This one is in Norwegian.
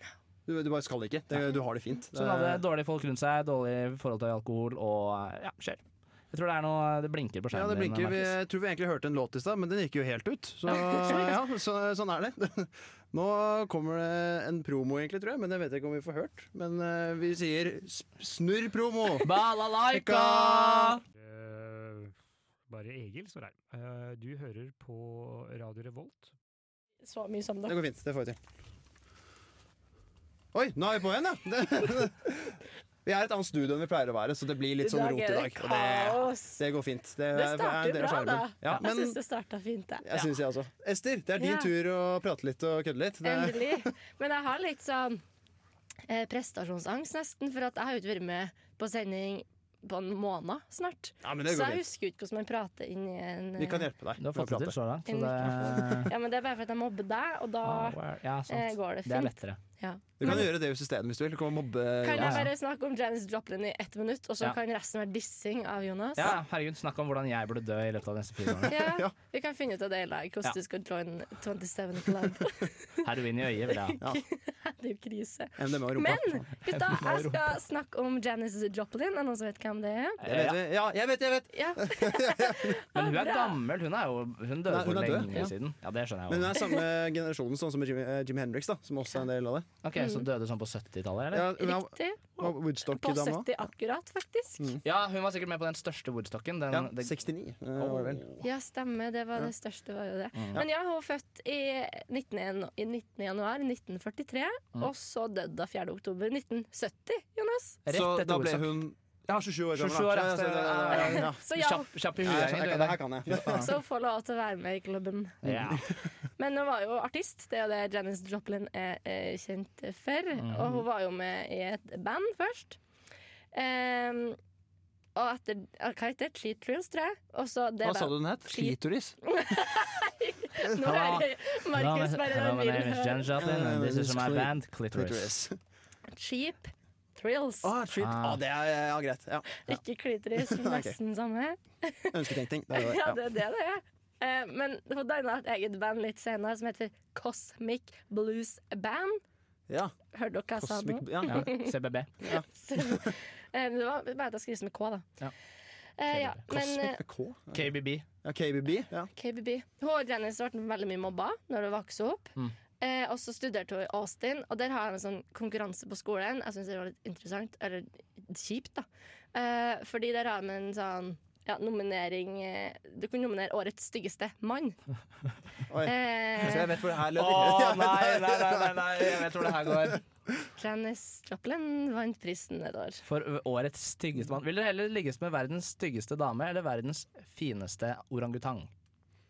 Du, du bare skal ikke. Det, du har det fint. Så hun Øh. hadde dårlige folk rundt seg, dårlig forhold til alkohol og eh, ja, skjer. Jeg tror det er noe Det blinker på ja, skjermen. det din, blinker. Vi, Markus. jeg tror vi egentlig hørte en låt i stad, men den gikk jo helt ut. Så, ja, så sånn er det. Nå kommer det en promo, egentlig, tror jeg, men jeg vet ikke om vi får hørt. Men eh, vi sier s- snurr promo! Balalaika! Eh, bare Egil som er her. Eh, du hører på Radio Revolt så mye som Det dere. går fint. Det får vi til. Oi, nå er vi på igjen, ja! Det- Vi er et annet studio enn vi pleier å være, så det blir litt sånn rot i dag. Og det, kaos. det går fint. Det, Det er- er en starter del jo av bra, da. skjermen. Ja, Jeg men syns det starta fint, jeg. jeg syns jeg også. Ester, det er din Ja. tur å prate litt og kødde litt. Det, Endelig. Men jeg har litt sånn eh, prestasjonsangst, nesten, for at jeg har jo ikke vært med på sending på en måned snart. ja, men det går Så jeg fint. husker jo ikke hvordan man prater inn i en eh, Vi kan hjelpe deg. Du har med å fått det til prate. så langt. Så En det, Ja, men det er bare fordi jeg mobber deg, og da Ah, well, ja, eh, sant. går det Det er fint. lettere. ja. Du kan gjøre det i systemet hvis du vil. Du kan mobbe Kan Ja, jeg ja. bare snakke om Janice Joplin i ett minutt, og så Ja. kan resten være dissing av Jonas? Ja, herregud, snakk om hvordan jeg burde dø i løpet av de neste fire årene. Ja. Ja, Vi kan finne ut av det i lag, hvordan Ja. du skal join 27 Club. Heroin i øyet vil jeg ha. det er jo krise. MDMA i rumpa. Men gutta, jeg skal snakke om Janice Joplin. Er det noen som vet hvem det er? Jeg vet, Ja. det. ja, jeg vet, jeg vet! Ja. Men hun Bra. er gammel. Hun, er jo, hun døde Nei, hun for er død, lenge ja. siden. Ja, det skjønner Men hun jeg jo. er samme generasjonen sånn som Jim, eh, Jimi Hendrix, da, som også er en del av det. Ok, Så Mm. døde sånn på 70-tallet, eller? Ja, hun er- Riktig. var På Woodstock-dama. 70 akkurat, faktisk. Ja, hun var sikkert med på den største woodstocken. Den, Ja, det, 69 eh, var det vel. Ja, stemmer. Det var det største. var jo det. Men ja, hun var født i 19, i 19. januar 1943, og så døde hun 4. oktober 1970, Jonas. rett Så etter da ble woodstock. hun Ja, 27 år 27 år Ja, ja, etter- ja, ja, ja, ja. Så ja, Kjapp, kjapp i Ja, huet. jeg skjønner, Ingrid, jeg kan- Det her kan jeg. i dag. så hun får lov til å være med i klubben. Ja. Men hun var jo artist, det er jo det Janis Joplin er eh, kjent for. Mhm. Og hun var jo med i et band først. Ehm, og etter eh, Hva heter det? Cheat Thrills, tror jeg. Og så det Hva sa du den het? Sli- Klitoris? Nå Ja. hører Markus bare Hello, den my name is lyden. Jen Joplin, and this is my band, Clitoris. Klitoris. Cheap Thrills. Ah, treat. Ah. Ah, det er ja, greit. Ja. ja. Ikke klitoris, men Ok. nesten samme. Ønsketenkning. Det er det. Ja, Ja. det er det det er. Eh, Men hun danna et eget band litt senere som heter Cosmic Blues Band. Ja. Hørte dere hva jeg sa nå? Cosmic, ja. Ja, CBB. Så, eh, det var bare at jeg skrives med K, da. Ja. Eh, ja, men eh, Cosmic med K? KBB. Ja, KBB. Ja. KBB. Hun og Janice ble veldig mye mobba når hun vokste opp. Mm. Eh, og så studerte hun i Austin, og der har de en sånn konkurranse på skolen. Jeg syns det var litt interessant, eller kjipt, da. Eh, fordi der har de en sånn ja, nominering eh, Du kunne nominere årets styggeste mann. Oi. Så Eh, jeg vet hvor det her lød. Å Ja, nei, nei, nei, nei, nei, jeg vet hvor det her går. Janice Joplin vant prisen et år. For årets styggeste mann. Vil dere heller ligges med verdens styggeste dame eller verdens fineste orangutang?